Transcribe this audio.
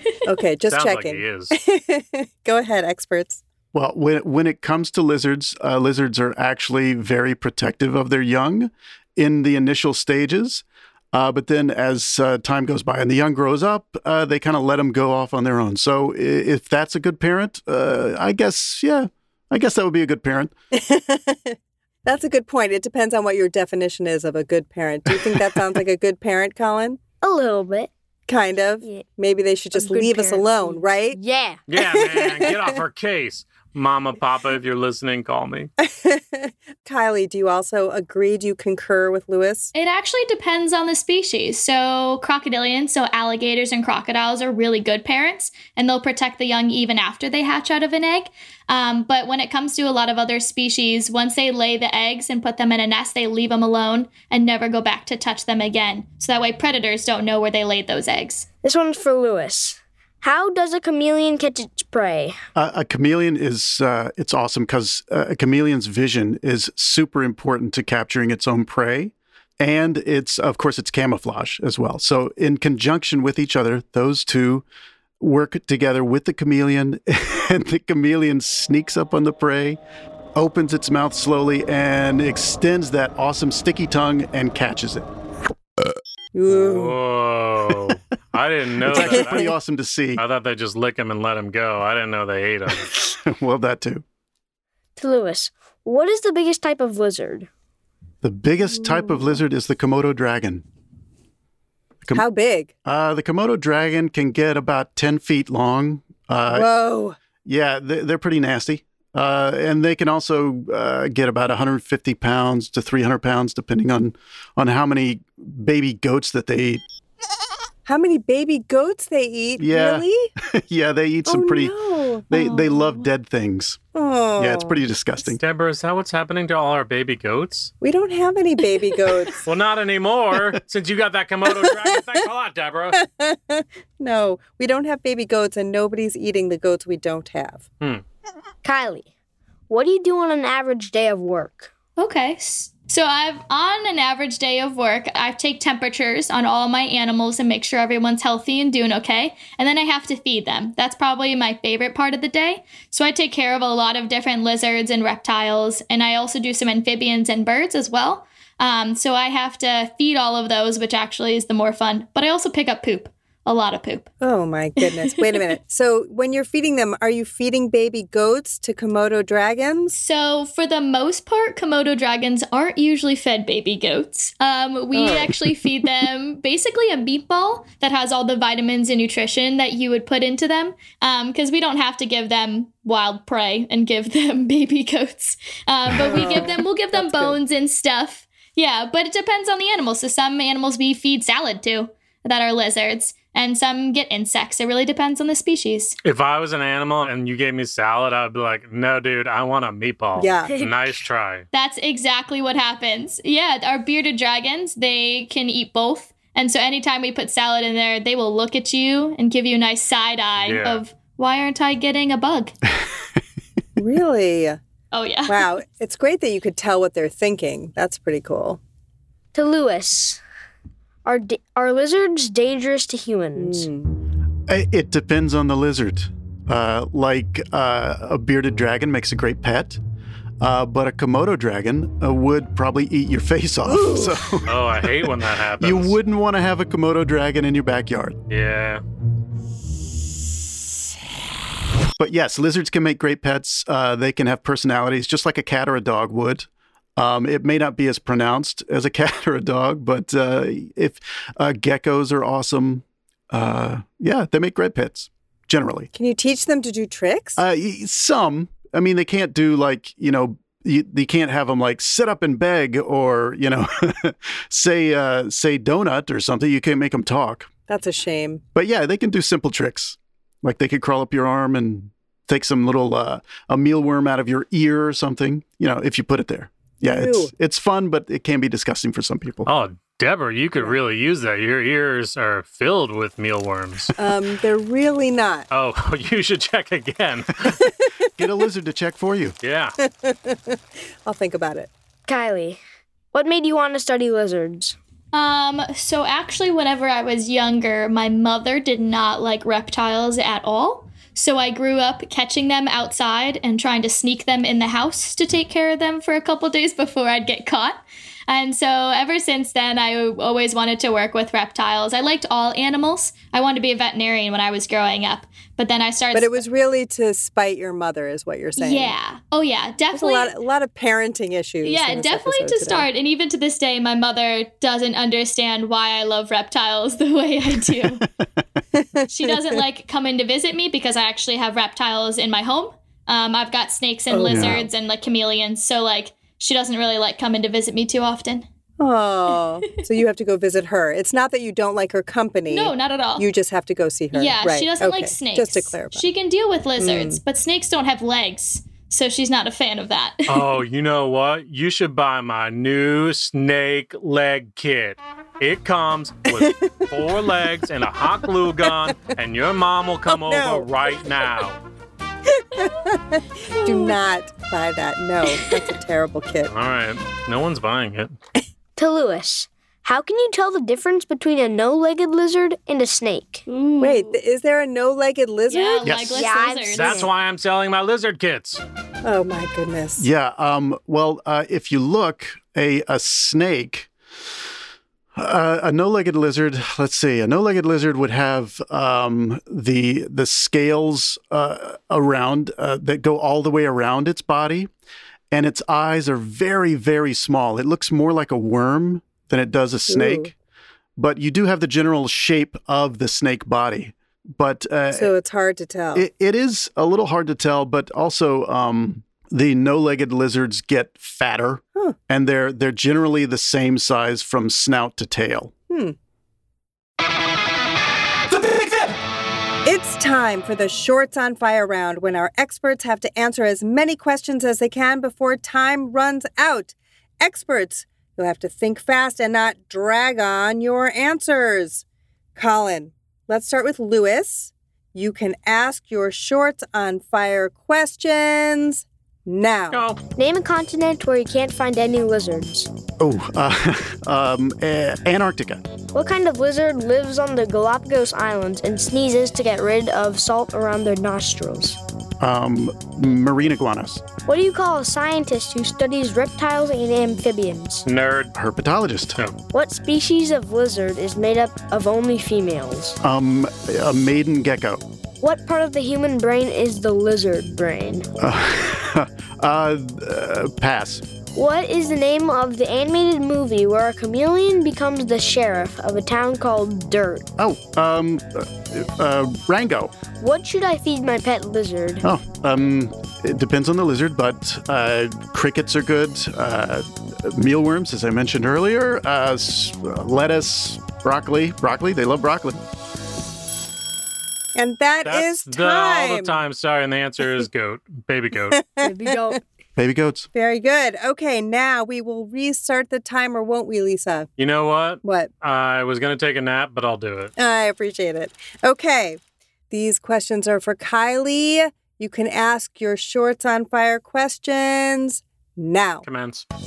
Okay, just Sounds like he checking. is. Go ahead, experts. Well, when, when it comes to lizards, uh, lizards are actually very protective of their young in the initial stages. Uh, but then as uh, time goes by and the young grows up, uh, they kind of let them go off on their own. So i- if that's a good parent, uh, I guess, yeah, I guess that would be a good parent. That's a good point. It depends on what your definition is of a good parent. Do you think that sounds like a good parent, Colin? A little bit. Kind of. Yeah. Maybe they should A just good leave us parent, alone, please. right? Yeah. Yeah, man, get off her case. Mama, Papa, if you're listening, call me. Kylie, do you also agree? Do you concur with Lewis? It actually depends on the species. So, crocodilians, so alligators and crocodiles, are really good parents and they'll protect the young even after they hatch out of an egg. Um, but when it comes to a lot of other species, once they lay the eggs and put them in a nest, they leave them alone and never go back to touch them again. So that way, predators don't know where they laid those eggs. This one's for Lewis. How does a chameleon catch its prey? Uh, a chameleon is uh, it's awesome because uh, a chameleon's vision is super important to capturing its own prey, and it's of course it's camouflage as well. So in conjunction with each other, those two work together with the chameleon, and the chameleon sneaks up on the prey, opens its mouth slowly, and extends that awesome sticky tongue and catches it. Oh. Ooh. Whoa. I didn't know It's actually that. pretty I, awesome to see. I thought they just lick him and let him go. I didn't know they ate him. well, that too. To Lewis, what is the biggest type of lizard? The biggest type of lizard is the Komodo dragon. Come- How big? Uh, the Komodo dragon can get about 10 feet long. Uh, Whoa. yeah, they- they're pretty nasty. Uh, and they can also uh, get about 150 pounds to 300 pounds, depending on, on how many baby goats that they eat. How many baby goats they eat? Yeah. Really? yeah, they eat some oh, pretty, No. they, they love dead things. Oh. Yeah, it's pretty disgusting. Deborah, is that what's happening to all our baby goats? We don't have any baby goats. Well, not anymore, since you got that Komodo dragon. Thanks a lot, Deborah. no, we don't have baby goats, and nobody's eating the goats we don't have. Kylie, What do you do on an average day of work? Okay. s- So I've on an average day of work, I take temperatures on all my animals and make sure everyone's healthy and doing okay. And then I have to feed them. That's probably my favorite part of the day. So I take care of a lot of different lizards and reptiles, and I also do some amphibians and birds as well. Um, so I have to feed all of those, which actually is the more fun. But I also pick up poop, a lot of poop. Oh my goodness. Wait a minute. So, when you're feeding them, are you feeding baby goats to Komodo dragons? So, for the most part, Komodo dragons aren't usually fed baby goats. Um, we actually feed them basically a meatball that has all the vitamins and nutrition that you would put into them because we don't have to give them wild prey and give them baby goats. Um, but we give them, we'll give them bones and stuff. Yeah, but it depends on the animal. So, some animals we feed salad to that are lizards, and some get insects. It really depends on the species. If I was an animal and you gave me salad, I'd be like, no, dude, I want a meatball. Yeah. nice try. That's exactly what happens. Yeah, our bearded dragons, they can eat both. And so anytime we put salad in there, they will look at you and give you a nice side eye Yeah. of, why aren't I getting a bug? Really? Oh, yeah. Wow. It's great that you could tell what they're thinking. That's pretty cool. To Lewis, are da- are lizards dangerous to humans? I- It depends on the lizard. Uh, like uh, a bearded dragon makes a great pet, uh, but a Komodo dragon uh, would probably eat your face off. So Oh, I hate when that happens. you wouldn't want to have a Komodo dragon in your backyard. Yeah. But yes, lizards can make great pets. Uh, they can have personalities just like a cat or a dog would. Um, it may not be as pronounced as a cat or a dog, but uh, if uh, geckos are awesome, uh, yeah, they make great pets generally. Can you teach them to do tricks? Uh, y- some. I mean, they can't do like you know. You, you can't have them like sit up and beg or you know say uh, say donut or something. You can't make them talk. That's a shame. But yeah, they can do simple tricks. Like they could crawl up your arm and take some little uh, a mealworm out of your ear or something. You know, if you put it there. Yeah, Ew. it's it's fun, but it can be disgusting for some people. Oh, Deborah, you could really use that. Your ears are filled with mealworms. Um, they're really not. Oh, you should check again. Get a lizard to check for you. Yeah. I'll think about it. Kylie, what made you want to study lizards? Um, so actually, whenever I was younger, my mother did not like reptiles at all. So I grew up catching them outside and trying to sneak them in the house to take care of them for a couple days before I'd get caught. And so ever since then, I always wanted to work with reptiles. I liked all animals. I wanted to be a veterinarian when I was growing up, but then I started. But it was really to spite your mother, is what you're saying. yeah. Oh There's yeah, a definitely. lot, a lot of parenting issues. Yeah, in this definitely to episode today. start. And even to this day, my mother doesn't understand why I love reptiles the way I do. she doesn't like coming to visit me because I actually have reptiles in my home. Um, I've got snakes Oh, and lizards and like chameleons. So, like, she doesn't really like coming to visit me too often. Oh, so you have to go visit her. It's not that you don't like her company. No, not at all. You just have to go see her. yeah, Right, she doesn't okay. like snakes. Just to clarify. Hmm. She can deal with lizards, but snakes don't have legs. So, she's not a fan of that. Oh, you know what? You should buy my new snake leg kit. It comes with four legs and a hot glue gun, and your mom will come Oh, over no. right now. Do not buy that. No, that's a terrible kid. All right. No one's buying it. To Lewis, how can you tell the difference between a no-legged lizard and a snake? Wait, th- is there a no-legged lizard? yeah, Yes. legless Yeah, I've lizards. That's why I'm selling my lizard kits. Oh my goodness. Yeah. Um, well, uh, if you look, a a snake, uh, a no-legged lizard. Let's see, a no-legged lizard would have um, the the scales uh, around uh, that go all the way around its body, and its eyes are very very small. It looks more like a worm than it does a snake. But you do have the general shape of the snake body. But uh, So it's hard to tell. it, it is a little hard to tell, but also um, the no-legged lizards get fatter, Huh. and they're they're generally the same size from snout to tail. Hmm. The Big Fib! It's time for the Shorts on Fire round when our experts have to answer as many questions as they can before time runs out. Experts, you'll have to think fast and not drag on your answers. Colin, let's start with Lewis. You can ask your Shorts on Fire questions now. No. Name a continent where you can't find any lizards. Oh, uh, um, eh, Antarctica. What kind of lizard lives on the Galapagos Islands and sneezes to get rid of salt around their nostrils? Um, marine iguanas. What do you call a scientist who studies reptiles and amphibians? Nerd. Herpetologist. No. What species of lizard is made up of only females? Um, a maiden gecko. What part of the human brain is the lizard brain? Uh, uh, pass. What is the name of the animated movie where a chameleon becomes the sheriff of a town called Dirt? Oh, um, uh, uh, Rango. What should I feed my pet lizard? Oh, um, it depends on the lizard, but uh, crickets are good. Uh, mealworms, as I mentioned earlier. Uh, s- uh, lettuce, broccoli, broccoli. They love broccoli. And that is That's the, time. all the time. Sorry, and the answer is goat, baby goat. Baby goat. Baby goats. Very good. Okay, now we will restart the timer, won't we, Lisa? You know what? What? I was gonna take a nap, but I'll do it. I appreciate it. Okay, these questions are for Kylie. You can ask your shorts on fire questions now. Commence.